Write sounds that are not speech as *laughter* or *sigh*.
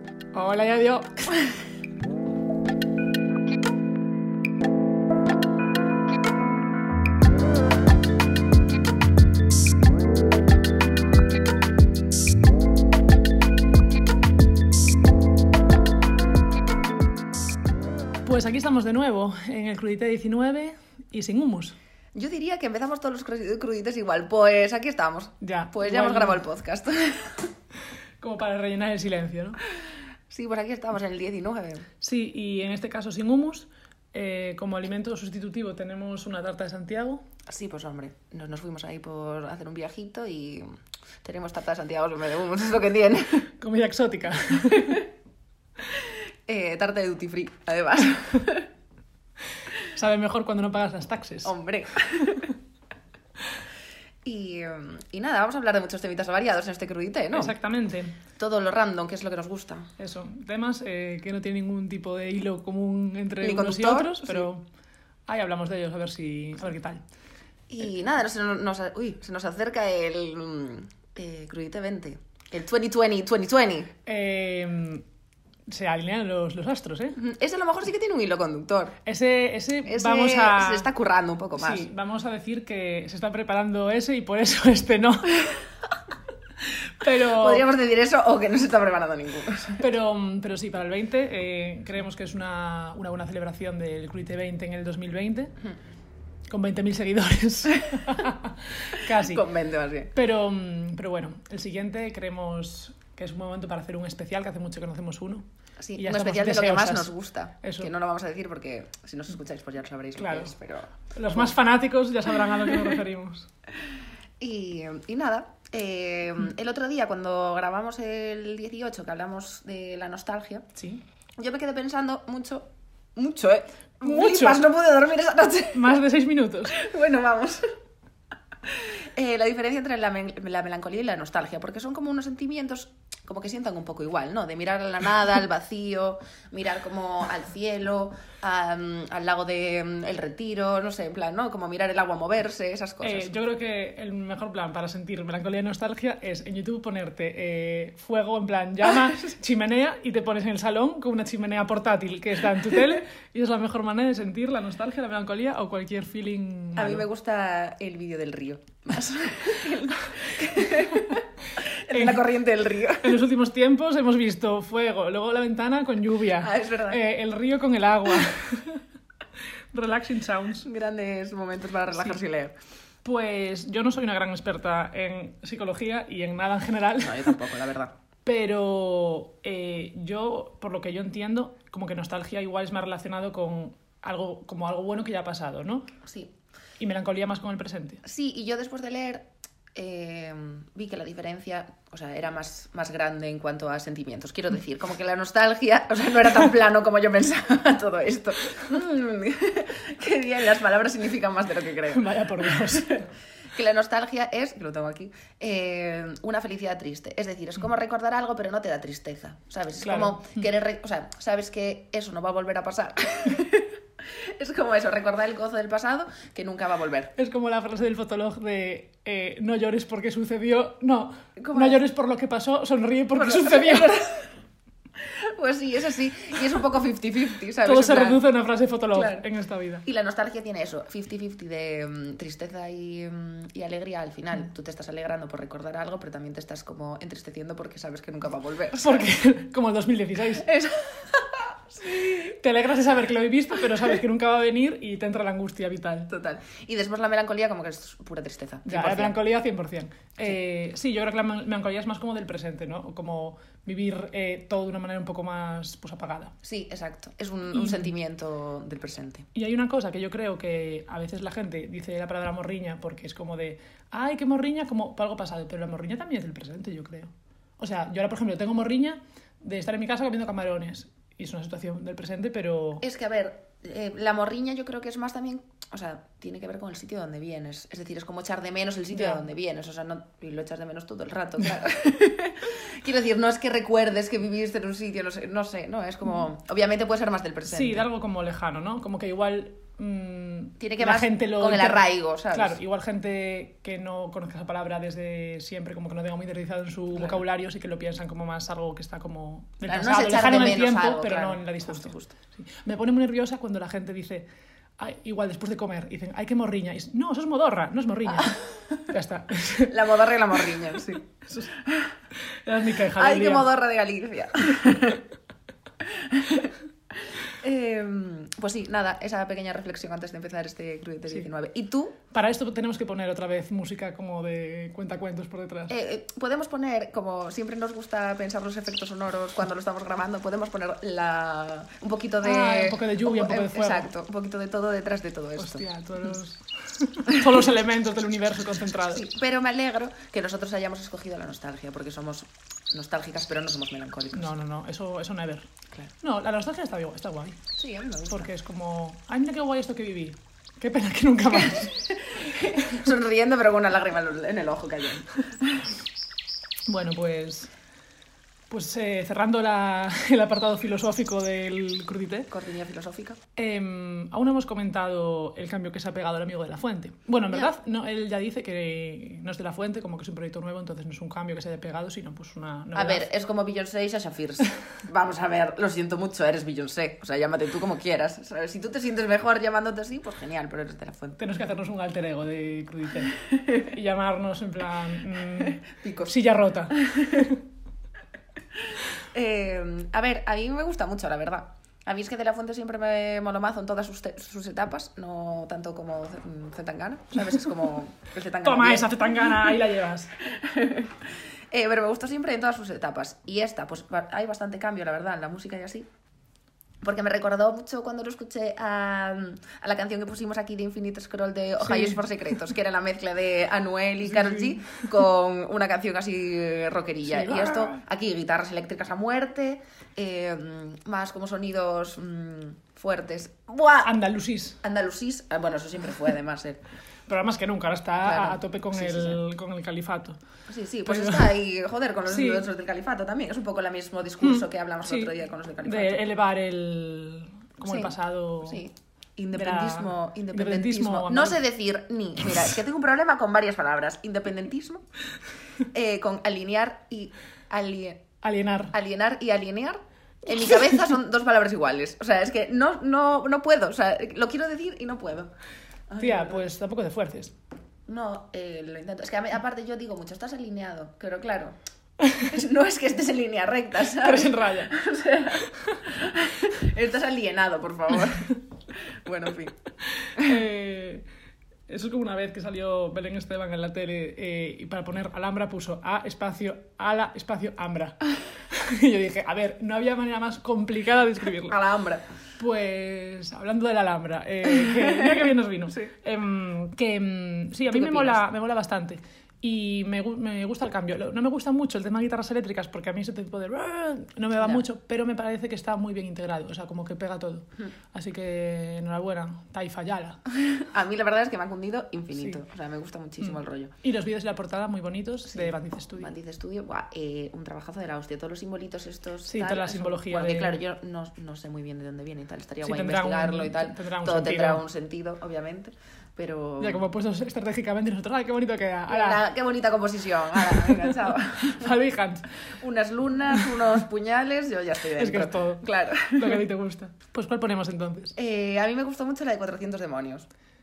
Hola y adiós. Pues aquí estamos de nuevo en el Crudite 19 y sin humus. Yo diría que empezamos todos los cru- cruditos igual. Pues aquí estamos. Ya, Pues ya hemos bueno. grabado el podcast. *laughs* Como para rellenar el silencio, ¿no? sí, pues aquí estamos en el 19. Sí, y en este caso sin humus. eh, como alimento sustitutivo tenemos una tarta de Santiago. Sí, pues hombre, nos, nos fuimos ahí por hacer un viajito y tenemos tartas de Santiago, hombre, es lo *laughs* que tiene. Comida exótica. *laughs* Eh, tarta de duty free, además. Sabe mejor cuando no pagas las taxes. *laughs* Hombre. *laughs* Y, em, y nada, vamos a hablar de muchos temitas variados en este crudite, ¿no? Exactamente. Todo lo random, que es lo que nos gusta. Eso. Temas eh, que no tienen ningún tipo de hilo común entre Ni unos y conductor, otros, pero ahí hablamos de ellos, a ver si. a ver qué tal. Y nada, se nos, nos- uy, se nos acerca el mm, eh, crudite 20. El 2020, 2020. Eh, se alinean los, los astros, ¿eh? Mm, *laughs* Ese a lo mejor sí que tiene un hilo conductor. Ese, ese, Ese vamos a. se está currando un poco más. Sí, vamos a decir que se está preparando ese y por eso *laughs* este *laughs* no. pero, Podríamos decir eso o que no se está *laughs* preparando ninguno. pero, mm, pero sí, para el 20 eh, creemos que es una, una buena celebración del Crudite 20 en el 2020, con 20.000 seguidores. Casi. Con 20 más bien. Pero, mm, pero bueno, el siguiente creemos que es un momento para hacer un especial, que hace mucho que no hacemos uno. Sí, Y ya un estamos especial de lo que más deseosas. nos gusta. Eso. Que no lo vamos a decir porque si nos escucháis pues ya lo sabréis lo que Claro. es, pero... Los más fanáticos ya sabrán a lo que nos referimos. Y, y nada, eh, el otro día cuando grabamos el 18, que hablamos de la nostalgia, Sí. yo me quedé pensando mucho, mucho, ¿eh? Mucho. Flipas, no pude dormir esa noche. *laughs* Más de seis minutos. bueno, vamos. *laughs* Eh, la diferencia entre la, men- la melancolía y la nostalgia, porque son como unos sentimientos como que sientan un poco igual, ¿no? De mirar a la nada, al vacío, mirar como al cielo, a, mm, al lago de mm, el retiro, no sé, en plan, ¿no? Como mirar el agua moverse, esas cosas. Eh, yo creo que el mejor plan para sentir melancolía y nostalgia es en YouTube ponerte eh, fuego en plan *laughs* llama, chimenea y te pones en el salón con una chimenea portátil que está en tu *laughs* tele y es la mejor manera de sentir la nostalgia, la melancolía o cualquier feeling. A mí malo. me gusta el vídeo del río. Más. *laughs* Eh. en la corriente del río. *laughs* En los últimos tiempos hemos visto fuego, luego la ventana con lluvia, Ah, es verdad. eh, el río con el *laughs* agua. Relaxing sounds. Grandes momentos para relajarse y leer. Pues yo no soy una gran experta en psicología y en nada en general. No, yo tampoco, la verdad. Pero eh, yo, por lo que yo entiendo, como que nostalgia igual es más relacionado con algo, como algo bueno que ya ha pasado, ¿no? *laughs* Sí. Y melancolía más con el presente. *laughs* Sí, y yo después de leer eh, vi que la diferencia, o sea, era más, más grande en cuanto a sentimientos. Quiero decir, como que la nostalgia, o sea, no era tan plano como yo pensaba *laughs* todo esto. Mm, *laughs* Qué bien, las palabras significan más de lo que creo. Vaya por *laughs* Dios. Que la nostalgia es, que lo tengo aquí, eh, una felicidad triste. Es decir, es como recordar algo, pero no te da tristeza. ¿Sabes? Es Claro. como querer. re- O sea, sabes que eso no va a volver a pasar. *laughs* es como eso, recordar el gozo del pasado que nunca va a volver. es como la frase del fotolog de eh, no llores porque sucedió. No, ¿Cómo no es? llores por lo que pasó, sonríe porque Por lo- sucedió. Pues sí, es así. Y es un poco 50-50, ¿sabes? Todo En se plan- reduce a una frase fotolog Claro. en esta vida. Y la nostalgia tiene eso, 50-50 de mm, tristeza y, mm, y alegría al final. Mm. Tú te estás alegrando por recordar algo, pero también te estás como entristeciendo porque sabes que nunca va a *laughs* volver. Porque, como el 2016, *laughs* Es- te alegras de saber que lo he visto, pero sabes que nunca va a venir y te entra la angustia vital. Total. Y después la melancolía como que es pura tristeza. Ya, 100%. la melancolía 100%. Eh, sí, yo creo que la mel- melancolía es más como del presente, ¿no? Como vivir eh, todo de una manera un poco más pues, apagada. Sí, exacto. Es un, un Y- sentimiento del presente. Y hay una cosa que yo creo que a veces la gente dice la palabra morriña porque es como de, ay, qué morriña, como para algo pasado, pero la morriña también es del presente, yo creo. O sea, yo ahora, por ejemplo, tengo morriña de estar en mi casa comiendo camarones. Y es una situación del presente, pero... Es que, a ver, eh, la morriña yo creo que es más también, o sea, tiene que ver con el sitio de donde vienes. Es decir, es como echar de menos el sitio Ya. de donde vienes. O sea, no, y lo echas de menos todo el rato, claro. *laughs* Quiero decir, no es que recuerdes que viviste Mm. en un sitio, no sé, no, sé, no es como... Obviamente puede ser más del presente. Sí, de algo como lejano, ¿no? Como que igual mm, Tiene que más con el inter- arraigo, ¿sabes? Claro, igual gente que no conozca esa palabra desde siempre, como que no tenga muy interiorizado en su vocabulario, sí que lo piensan como más algo que está como del Claro, no es pasado, echar lejano de en el menos tiempo, algo, pero claro. no en la distancia. Justo, Sí. Me pone muy nerviosa cuando la gente dice, "Ay, igual después de comer, dicen, ay, qué morriña. Y es, no, eso es modorra, no es *laughs* morriña. Ya está. *laughs* La modorra y la morriña, sí. Esa es mi queja. Ay, del qué día. modorra *laughs* de Galicia. *laughs* Em, pues sí, nada, esa pequeña reflexión antes de empezar este Club de Sí. 19. ¿Y tú? Para esto tenemos que poner otra vez música como de cuentacuentos por detrás. Eh, eh, podemos poner, como siempre nos gusta pensar los efectos sonoros cuando lo estamos grabando, podemos poner la, un poquito de... eh, Ah, un poco de lluvia, un poco de fuego. Exacto, un poquito de todo detrás de todo esto. Hostia, todos *laughs* los, todos los elementos del universo concentrados. Sí, pero me alegro que nosotros hayamos escogido la nostalgia, porque somos nostálgicas, pero no somos melancólicas. No, no, no, eso, eso never. Claro. No, la nostalgia está, gu- está guay. Sí, a mí me gusta. Porque es como, ay, mira qué guay esto que viví. Qué pena que nunca *laughs* más. *laughs* Sonriendo, pero con una lágrima en el ojo cayendo. bueno, pues. Pues eh, cerrando la- el apartado filosófico del crudité, Cortinilla filosófica. em, aún no hemos comentado el cambio que se ha pegado el amigo de la fuente. Bueno, en Ya. verdad, no, él ya dice que no es de la fuente, como que es un proyecto nuevo, entonces no es un cambio que se haya pegado, sino pues una. A novedad. ver, es como Beyoncé y Sasha Fierce. Vamos a ver, lo siento mucho, eres Beyoncé. O sea, llámate tú como quieras. ¿sabes? Si tú te sientes mejor llamándote así, pues genial, pero eres de la fuente. Tenemos que hacernos un alter ego de *laughs* crudité y llamarnos en plan. mm, Pico. silla rota. Eh, a ver, a mí me gusta mucho, la verdad. A mí es que De La Fuente siempre me molomazo en todas sus, te- sus etapas, no tanto como Z- mm, Zetangana, ¿sabes? Es como el Zetangana. Toma bien. esa tangana, ahí la llevas. Eh, pero me gusta siempre en todas sus etapas. Y esta, pues va- hay bastante cambio, la verdad, en la música y así. Porque me recordó mucho cuando lo escuché a, a la canción que pusimos aquí de Infinite Scroll de Ohio Sí. for Secretos, que era la mezcla de Anuel y Karol sí. G con una canción así rockerilla. Sí. Y esto, aquí guitarras eléctricas a muerte, eh, más como sonidos mm, fuertes. ¡Buah! Andalusís. Andalusís, ah, bueno, eso siempre fue además. eh. Pero más que nunca, ahora está Claro. a- a tope con, Sí, sí, el, con el califato. Sí, sí, pues Pero- *laughs* está ahí, joder, con los Sí. Mm. los del califato también. Es un poco el mismo discurso que hablamos Sí, el otro día con los del califato. De elevar el. como el Sí, pasado. Sí. Era Independentismo, independentismo. independentismo, No amor. sé decir ni. Mira, es que tengo un problema con varias palabras. Independentismo, *laughs* eh, con alinear y alie- Alienar. alienar y alinear. En mi cabeza son dos palabras iguales. O sea, es que no, no, no puedo. O sea, lo quiero decir y no puedo. Ay, Tía, pues tampoco te fuerces. No, eh, lo intento. Es que a mí- aparte yo digo mucho, estás alineado. Pero claro, *laughs* no es que estés en línea recta, ¿sabes? Tres en raya. O sea, estás alienado, por *laughs* favor. Bueno, en fin. Eh, eso es como una vez que salió Belén Esteban en la tele eh, y para poner Alhambra puso A espacio, ala, espacio, Ambra. *laughs* y yo dije, a ver, no había manera más complicada de escribirlo. A la hambra. Pues hablando de la Alhambra, eh, que, mira que bien nos *laughs* vino. Em, que em, sí, a ¿Tú mí me qué mola, me mola bastante. Y me, gu- me gusta el cambio. Lo- No me gusta mucho el tema de guitarras eléctricas porque a mí ese tipo de... No me va Ya. mucho, pero me parece que está muy bien integrado. O sea, como que pega todo. Hmm. Así que enhorabuena, Taifa Yala. A mí la verdad es que me ha cundido infinito. Sí. Mm. O sea, me gusta muchísimo el rollo. Y los vídeos y la portada muy bonitos de Bandit Studio. Matiz Estudio, buah, eh, un trabajazo de la hostia. Todos los simbolitos estos. Sí, toda la eso- simbología Porque de- claro, yo no, no sé muy bien de dónde viene y tal. Estaría Sí, guay tendrá un- investigarlo y tal. tendrá un Todo tendrá sentido. un sentido, obviamente. Pero. Ya como puestos estratégicamente nosotros, ¡ay, qué bonito queda! *laughs* Ala, ¡Hala! ¡Qué bonita composición! Ala, *laughs* venga, chao. Fabi Hans, Unas lunas, unos puñales, yo ya estoy dentro. Es que es todo. Claro. lo que a ti te gusta. Pues ¿cuál ponemos entonces? Eh, a mí me gustó mucho la de 400 demonios.